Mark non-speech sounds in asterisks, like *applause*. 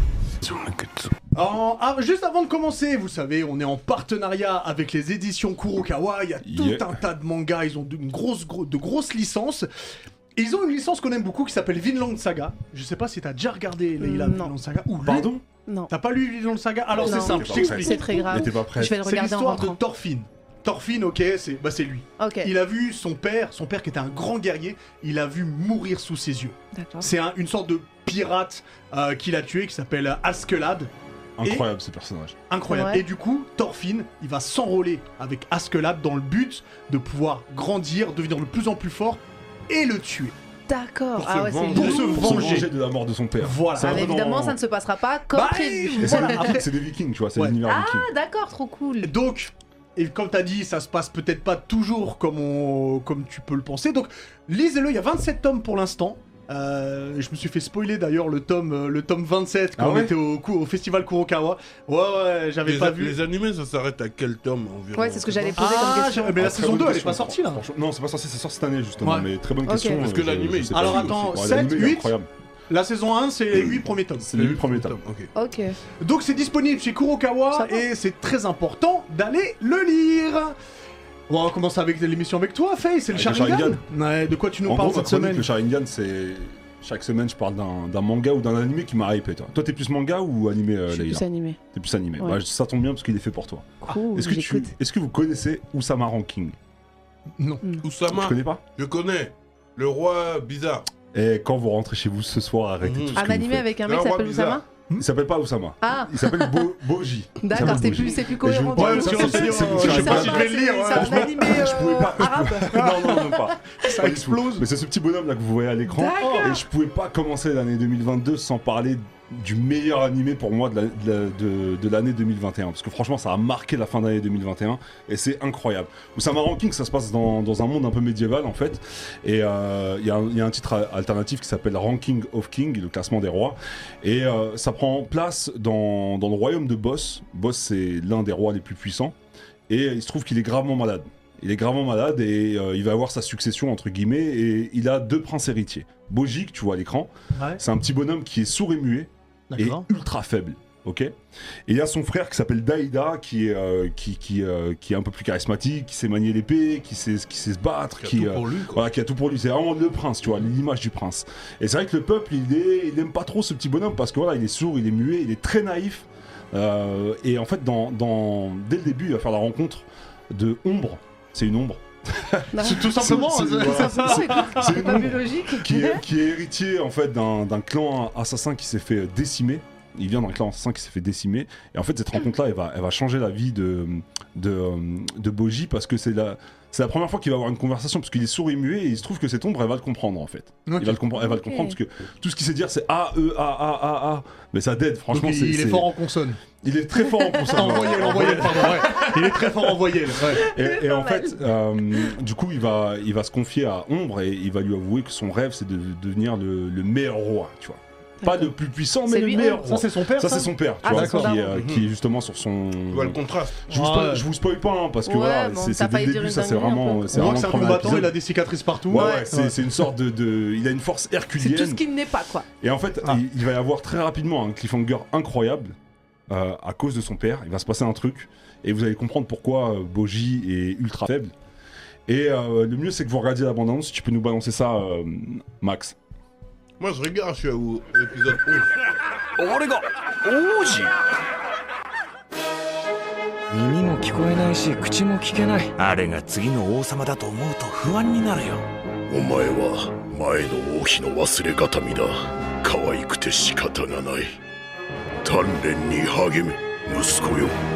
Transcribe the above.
En- ah, Juste avant de commencer, vous savez, on est en partenariat avec les éditions Kurokawa, il y a tout Yeah. un tas de mangas, ils ont d- une grosse, gro- de grosses licences. Et Ils ont une licence qu'on aime beaucoup qui s'appelle Vinland Saga. Je sais pas si t'as déjà regardé Leïla Non. Vinland Saga ou lu. Pardon Non, T'as pas lu Vinland Saga Alors Non. c'est simple, je C'est pas c'est t'explique. très grave. Mais t'es pas prêt. Ah, Je vais le C'est regarder en l'histoire de rentrant. Thorfinn. Thorfinn, ok, c'est bah, c'est lui. Ok, Il a vu son père, son père qui était un grand guerrier, il a vu mourir sous ses yeux. d'accord. C'est un- une sorte de pirate euh, qui l'a tué qui s'appelle euh, Askeladd. Incroyable ce personnage. Incroyable. Ouais. Et du coup, Thorfinn, il va s'enrôler avec Askeladd dans le but de pouvoir grandir, devenir de plus en plus fort et le tuer. D'accord. Pour Ah se ouais, c'est venger- Pour se lourd. venger. de la mort de son père. Voilà. C'est un Ah, peu mais évidemment, dans- ça ne se passera pas comme Bah, prévu. Et c'est Voilà, des vikings, après- c'est des vikings, tu vois, c'est Ouais. l'univers viking. Ah, d'accord, trop cool. Donc, et comme t'as dit, ça se passe peut-être pas toujours comme, on- comme tu peux le penser. Donc, lisez-le, il y a 27 tomes pour l'instant. Euh, je me suis fait spoiler d'ailleurs le tome, euh, le tome 27 quand Ah ouais on était au, cou- au festival Kurokawa. Ouais, ouais, j'avais les, pas a- vu. les animés, ça s'arrête à quel tome environ Ouais, c'est ce que j'allais poser comme Ah, question. j'avais- mais la Ah, très saison bonne 2 elle est question, pas sortie là. franchement. Non, c'est pas sorti, c'est sorti cette année justement, Ouais. mais très bonne Ok. question. Parce que euh, je- l'animé, je sais il- pas Alors, si- attends, Ouais, 7, l'animé, il est 8? incroyable. La saison 1 c'est les 8 premiers tomes. C'est les 8 premiers tomes. ok. Ok. Donc c'est disponible chez Kurokawa Ça va. et c'est très important d'aller le lire. Bon, on commence avec l'émission avec toi, Faye, c'est le Avec le Sharingan. Ouais, de quoi tu nous Ah, En parles gros, ma cette chronique, semaine le Sharingan, c'est. Chaque semaine, je parle d'un d'un manga ou d'un animé qui m'a hypé. Toi, Toi, t'es plus manga ou animé, euh, Je suis Leïla plus animée. T'es plus animé. Ouais. Bah, ça tombe bien parce qu'il est fait pour toi. Cool, Est-ce que, tu... j'écoute. Est que vous connaissez Usama Ranking Je Oussama, je connais pas. connais. Le roi bizarre. Et quand vous rentrez chez vous ce soir, arrêtez Mhm. tout ce que Un vous Ah, bah, animé faites. avec un mec Le qui roi s'appelle bizarre. Oussama Il s'appelle pas Oussama. Ah, Il s'appelle *laughs* Bo- Boji. Il d'accord, s'appelle c'est Boji. plus, c'est Et je plus vais cohérent. vous parler- Ouais, du coup. parce que C'est- on s'est dit, c'est- euh, c'est je sais un- pas si je vais le lire, c'est ouais. un Franchement, animé hein. Je pouvais euh, pas. je arabe. *laughs* pouvais- Non, non, non, pas. Ça Pas du tout. explose. Mais c'est ce petit bonhomme là que vous voyez à l'écran. Et je pouvais pas commencer l'année 2022 sans parler du meilleur animé pour moi de la- de la- de- de l'année 2021. Parce que franchement, ça a marqué la fin d'année 2021 et c'est incroyable. Oussama Ranking, ça se passe dans, dans un monde un peu médiéval en fait. Et euh, il y, a un- il y a un titre a- alternatif qui s'appelle Ranking of King, le classement des rois. Et euh, ça prend place dans, dans le royaume de Boss. Boss, c'est l'un des rois les plus puissants. Et il se trouve qu'il est gravement malade. Il est gravement malade et euh, il va avoir sa succession entre guillemets et il a deux princes héritiers. Boji, que tu vois à l'écran, Ouais. c'est un petit bonhomme qui est sourd et muet et D'accord. ultra faible. Ok. Et il y a son frère qui s'appelle Daïda, qui est euh, qui qui, euh, qui est un peu plus charismatique, qui sait manier l'épée, qui sait qui sait se battre, Qui a qui, tout euh, pour lui, quoi. voilà, qui a tout pour lui. C'est vraiment le prince, tu vois, l'image du prince. Et c'est vrai que le peuple, il, est, il aime pas trop ce petit bonhomme parce que voilà, il est sourd, il est muet, il est très naïf. Euh, et en fait, dans, dans- dès le début, il va faire la rencontre de Ombre. C'est une ombre. C'est tout simplement. C'est- c'est- hein, voilà. ça. C'est C'est pas une plus ombre logique. qui est, qui est héritier en fait d'un d'un clan assassin qui s'est fait décimer. Il vient d'un clan assassin qui s'est fait décimer. Et en fait, cette rencontre-là, elle va, elle va changer la vie de, de, euh, de Boji parce que c'est la, c'est la première fois qu'il va avoir une conversation parce qu'il est sourd et muet et il se trouve que cette ombre, elle va le comprendre en fait. Ok. Il va le compre- elle va le Ok. comprendre parce que tout ce qu'il sait dire, c'est A, E, A, A, A, A. Mais ça dead, Donc, franchement. c'est- il est c'est- fort en *laughs* consonne. il est *laughs* très fort en En consonne. voyelle, en voyelle, pardon. ouais. Il est très fort en voyelle. ouais. Et, et en fait, euh, du coup, il va, il va se confier à Ombre et il va lui avouer que son rêve, c'est de, devenir le, le meilleur roi, tu vois. Pas D'accord. le plus puissant, C'est mais le lui, meilleur Ombre. Ça, roi. c'est son père. Ça, c'est son père, tu Ah, vois, d'accord. qui, est, euh, Mhm. qui est justement sur son. Tu vois le contraste. Je vous spoil, Ouais. je vous spoil pas, hein, parce que Ouais, voilà, bon, c'est t'as c'est dès failli le dire début, une ça c'est dinguerie, un vraiment. peu. C'est On voit vraiment que c'est le un premier combattant, il a hein. épisode. des cicatrices partout. Ouais, ouais, Ouais. c'est c'est une sorte de, de- Il a une force C'est tout ce herculienne. qu'il n'est pas, quoi. Et en fait, Ah. il, il va y avoir très rapidement un cliffhanger incroyable euh, à cause de son père, il va se passer un truc, et vous allez comprendre pourquoi euh, Boji est ultra faible. Et euh, le mieux, c'est que vous regardiez l'abondance. Tu peux nous balancer ça, euh, Max. Moi, je regarde, je suis au épisode 11. 耳も聞こえないし口も聞けないあれが次の王様だと思うと不安になるよお前は前の王妃の忘れ形見だ可愛くて仕方がない鍛錬に励め息子よ